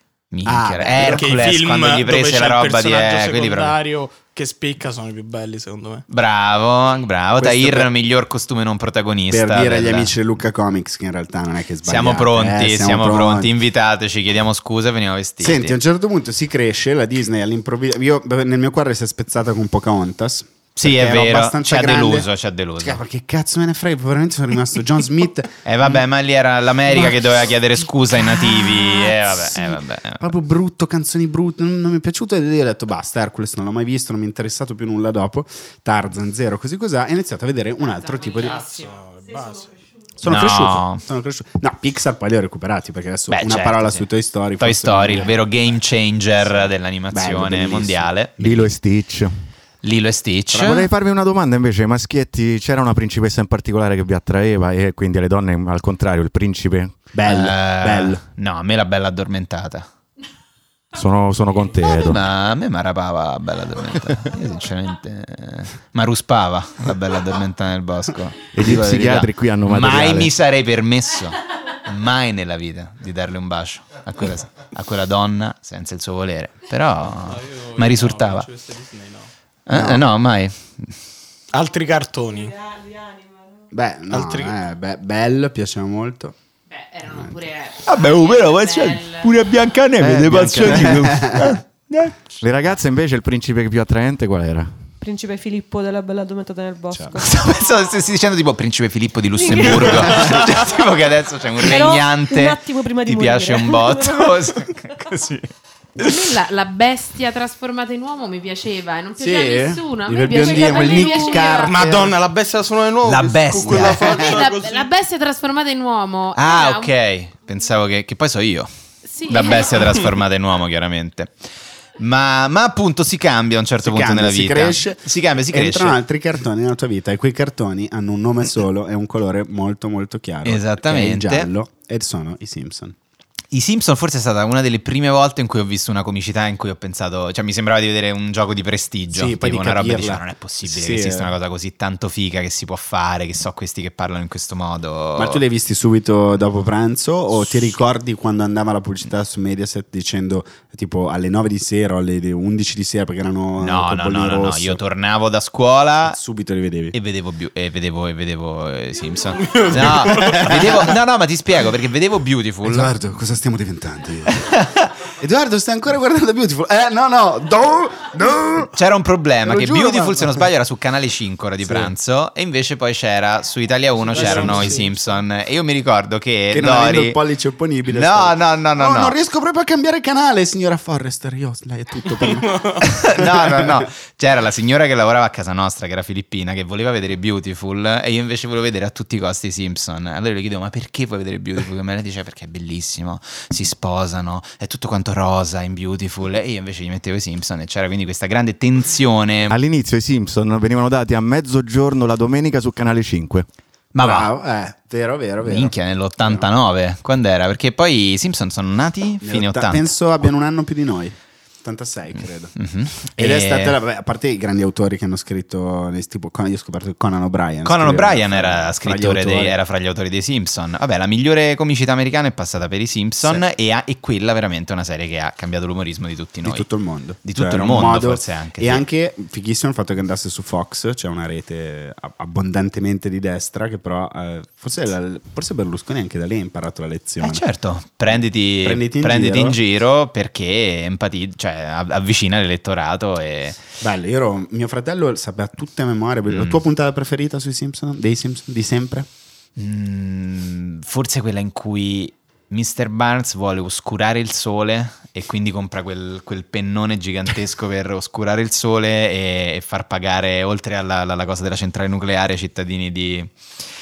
Minchia, Ah, Perché i Hercules film quando gli dove prese c'è la il roba di personaggio eh, quelli proprio- secondario che spicca sono i più belli secondo me. Bravo, bravo. Questo Tahir, per- miglior costume non protagonista. Per dire agli della- amici di Luca Comics che in realtà non è che sbagliate. Siamo pronti, eh, siamo, pronti. Invitateci, chiediamo scusa, veniamo vestiti. Senti, a un certo punto si cresce, la Disney all'improvviso... Io, beh, nel mio cuore si è spezzata con Pocahontas. Sì, è perché ero vero, ci abbastanza ha grande. deluso, ci ha deluso. Cioè, ma che cazzo me ne frega, veramente sono rimasto John Smith. Eh vabbè, ma lì era l'America Ma che doveva chiedere scusa ai nativi. Eh vabbè, Cazzi. eh vabbè. eh, vabbè. Proprio brutto, canzoni brutte, non, non mi è piaciuto. E io ho detto basta, Hercules non l'ho mai visto, non mi è interessato più nulla dopo. Tarzan, zero, così cos'ha. E ho iniziato a vedere un altro tipo di... Sono le basi. Sono No. cresciuto, sono cresciuto. No, Pixar poi li ho recuperati perché adesso Beh, una certo, parola sì. su Toy Toy Story. forse Story, non- il vero game changer Bello, dell'animazione bellissimo. mondiale. Lilo e Stitch. Lilo e Stitch. Però vorrei farvi una domanda invece, maschietti, c'era una principessa in particolare che vi attraeva e quindi alle donne al contrario, il principe? Bello, Eh, bello. No, a me la bella addormentata. Sono, sono con te. Edo. Ma a me mi rapava la bella addormentata. Io sinceramente... Ma ruspava la bella addormentata nel bosco. E gli Dico la psichiatri verità, qui hanno Mai materiale. mi sarei permesso, mai nella vita, di darle un bacio a quella, a quella donna senza il suo volere. Però mi risultava. Eh, eh, no, mai. Altri cartoni. Beh, no, Altri- eh, be- bello, piaceva molto. Beh, erano pure Vabbè, oh, però Belle. pure a Biancaneve Eh, le passioni- Eh, Le ragazze invece il principe più attraente qual era? Principe Filippo della Bella Addormentata nel Bosco. Pensavo stessi dicendo tipo Principe Filippo di Lussemburgo, Cioè, tipo che adesso c'è un Però regnante. un attimo prima di ti morire. piace un botto. Così. A me la, la bestia trasformata in uomo mi piaceva e non piaceva Sì? a nessuno. A Il me biondino, piaceva, a il me Nick piaceva. Carter. Madonna, la bestia sono di Oh, nuovo. La con bestia. quella A me faccia la, così. la bestia trasformata in uomo. Ah, era un- ok. Pensavo che, che poi so io. Sì. La bestia trasformata in uomo, chiaramente. Ma, ma appunto si cambia a un certo Si punto cambia, nella si vita. cresce. si cambia, si Entrano cresce. altri cartoni nella tua vita e quei cartoni hanno un nome solo e un colore molto molto chiaro. che è il Esattamente. giallo e sono i Simpson. I Simpson forse è stata una delle prime volte in cui ho visto una comicità in cui ho pensato, cioè mi sembrava di vedere un gioco di prestigio, Sì, poi tipo di una roba e capirla. diceva non è possibile Sì, che esista eh. una cosa così tanto figa che si può fare, che so questi che parlano in questo modo. Ma tu li hai visti subito dopo pranzo o ti ricordi quando andava la pubblicità su Mediaset dicendo tipo alle 9 di sera o alle 11 di sera perché erano No, col no, bollino no, no, no, rosso? Ah, io tornavo da scuola subito li vedevi. E vedevo, Beau- e vedevo, e vedevo eh, Simpson. No, vedevo- no, no, ma ti spiego perché vedevo Beautiful. Edoardo, cosa stiamo diventando? Edoardo, stai ancora guardando Beautiful? Eh, no, no, no, no. C'era un problema Te lo che giuro, Beautiful, guarda. se non sbaglio, era su Canale 5 ora di Sì. pranzo e invece poi c'era su Italia 1 c'erano i Simpson e io mi ricordo che, Che non avendo Dori il pollice opponibile. No, stavo- no, no, no, Oh, no. Non riesco proprio a cambiare canale, signora Forrester. Io, lei è tutto per me. no, no, no. C'era la signora che lavorava a casa nostra, che era filippina, che voleva vedere Beautiful e io invece volevo vedere a tutti i costi i Simpson. Allora le chiedevo, ma perché vuoi vedere Beautiful? E me lei diceva, perché è bellissimo, si sposano, è tutto quanto rosa in Beautiful. E io invece gli mettevo i Simpson e c'era quindi questa grande tensione. All'inizio i Simpson venivano dati a mezzogiorno la domenica su Canale 5. Ma va. Bravo, eh, vero, vero, vero. Minchia, nell'89, quando era? Perché poi i Simpson sono nati Nel fine otta- 80. Penso abbiano un anno più di noi. 86 credo. Mhm. Ed E- è stata, la- beh, a parte i grandi autori che hanno scritto, le- tipo, Conan- io ho scoperto che Conan O'Brien. Conan scriveva O'Brien fra- fra era gli scrittore, autori. dei- era fra gli autori dei Simpson. Vabbè, la migliore comicità americana è passata per i Simpson e, ha- e quella veramente è una serie che ha cambiato l'umorismo di tutti di noi. tutto il mondo. Di tutto Cioè, il era un mondo, modo- forse anche. E sì. anche fighissimo il fatto che andasse su Fox, c'è una rete a- abbondantemente di destra, che però eh, forse, la- forse Berlusconi anche da lì ha imparato la lezione. Eh certo, prenditi, prenditi, Prenditi in, in giro. giro. perché empati- cioè, av- avvicina l'elettorato e... Bello, io ero- mio fratello sapeva tutte a memoria. La tua puntata preferita sui Simpson? Dei Simpson? Di sempre? Mm, forse quella in cui Mr. Barnes vuole oscurare il sole e quindi compra quel, quel pennone gigantesco per oscurare il sole e, e far pagare, oltre alla, alla- alla cosa della centrale nucleare, ai cittadini di,